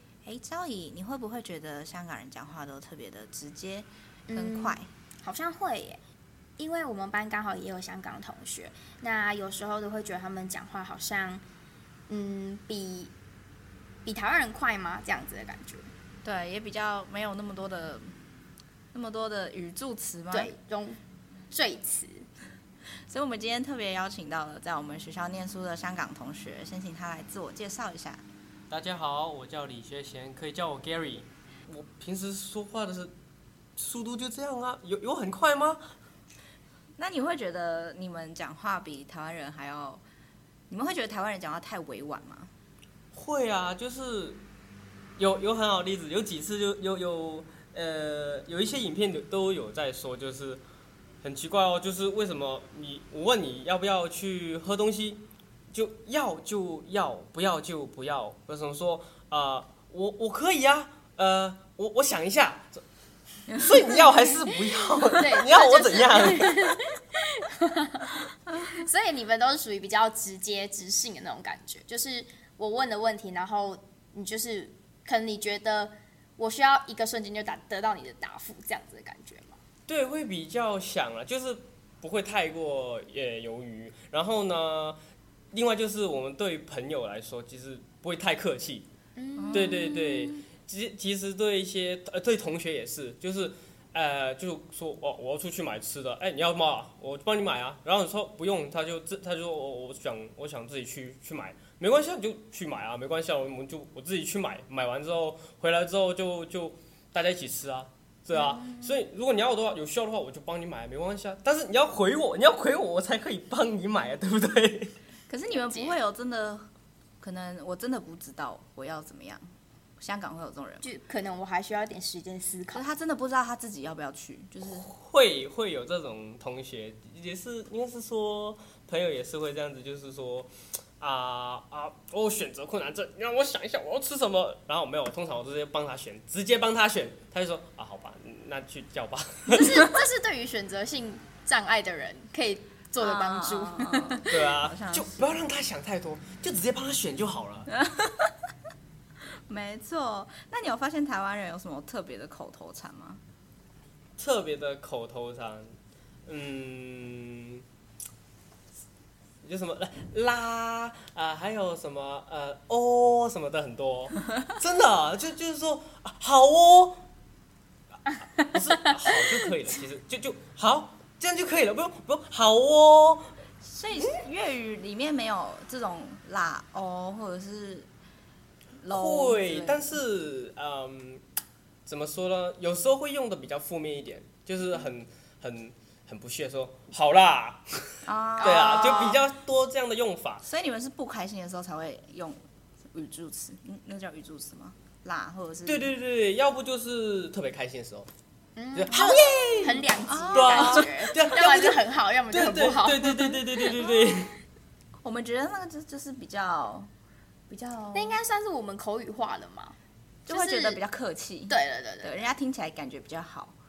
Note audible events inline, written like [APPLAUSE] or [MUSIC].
诶，赵乙，你会不会觉得香港人讲话都特别的直接跟嗯快？好像会耶，因为我们班刚好也有香港同学，那有时候都会觉得他们讲话好像，嗯，比比台湾人快吗？这样子的感觉，对，也比较没有那么多的那么多的语助词嘛。对，用最词，所以我们今天特别邀请到了在我们学校念书的香港同学，先请他来自我介绍一下。大家好，我叫李学贤，可以叫我 Gary。我平时说话的是速度就这样啊，有有很快吗？那你会觉得你们讲话比台湾人还要，你们会觉得台湾人讲话太委婉吗？会啊，就是有有很好例子，有几次就有有呃有一些影片都都有在说，就是很奇怪哦，就是为什么你我问你要不要去喝东西，就要就要，不要就不要，为什么说啊、呃我我可以啊，呃我我想一下，所以你要还是不要？对 [LAUGHS] 你要我这就怎是样？ [LAUGHS] 所以你们都是属于比较直接直性的那种感觉，就是我问的问题，然后你就是可能你觉得我需要一个瞬间就答得到你的答复，这样子的感觉吗？对，会比较想了，就是不会太过呃犹豫。然后呢，另外就是我们对于朋友来说，其实不会太客气。嗯对对对，其其实对一些呃对同学也是，就是呃就说哦我要出去买吃的，哎你要吗？我帮你买啊。然后你说不用，他就自他就说我我想我想自己去去买，没关系啊你就去买啊，没关系啊我们就我自己去买，买完之后回来之后就就大家一起吃啊。对啊，所以如果你要我的话，有需要的话我就帮你买，没关系啊。但是你要回我，你要回我，我才可以帮你买啊，对不对？可是你们不会有真的，可能我真的不知道我要怎么样。香港会有这种人吗，就可能我还需要一点时间思考可是。他真的不知道他自己要不要去，就是会会有这种同学，也是应该是说朋友也是会这样子，就是说啊啊，我有选择困难症，你让我想一下我要吃什么，然后没有，通常我直接帮他选，直接帮他选，他就说啊好吧，那去叫吧。这是这是对于选择性障碍的人可以做的帮助。啊啊啊啊 [LAUGHS] 对啊好像，是就不要让他想太多，就直接帮他选就好了。 [LAUGHS] 没错，那你有发现台湾人有什么特别的口头禅吗？特别的口头禅，嗯，有什么啦啊、还有什么呃哦什么的很多， [LAUGHS] 真的就就是说、啊好哦，啊不是好就可以了，其实就就好这样就可以了，不用不用好哦，所以粤语里面没有这种啦哦，或者是喽之类会的，但是嗯，怎么说呢？有时候会用的比较负面一点，就是很很很不屑说好啦，啊，对哦啊，就比。较多这样的用法。所以你们是不开心的时候才会用语助词，嗯那叫语助词吗？啦，或者是对对对，要不就是特别开心的时候，嗯就，好耶，很两极对的感啊觉，对啊，要要么不就很好，要么就对 [LAUGHS] 很对不好。对对对对对对对对， [LAUGHS] 我们觉得那个就就是比较比较，那应该算是我们口语化了嘛？就会觉得是比较客气，对对对对，对，人家听起来感觉比较好。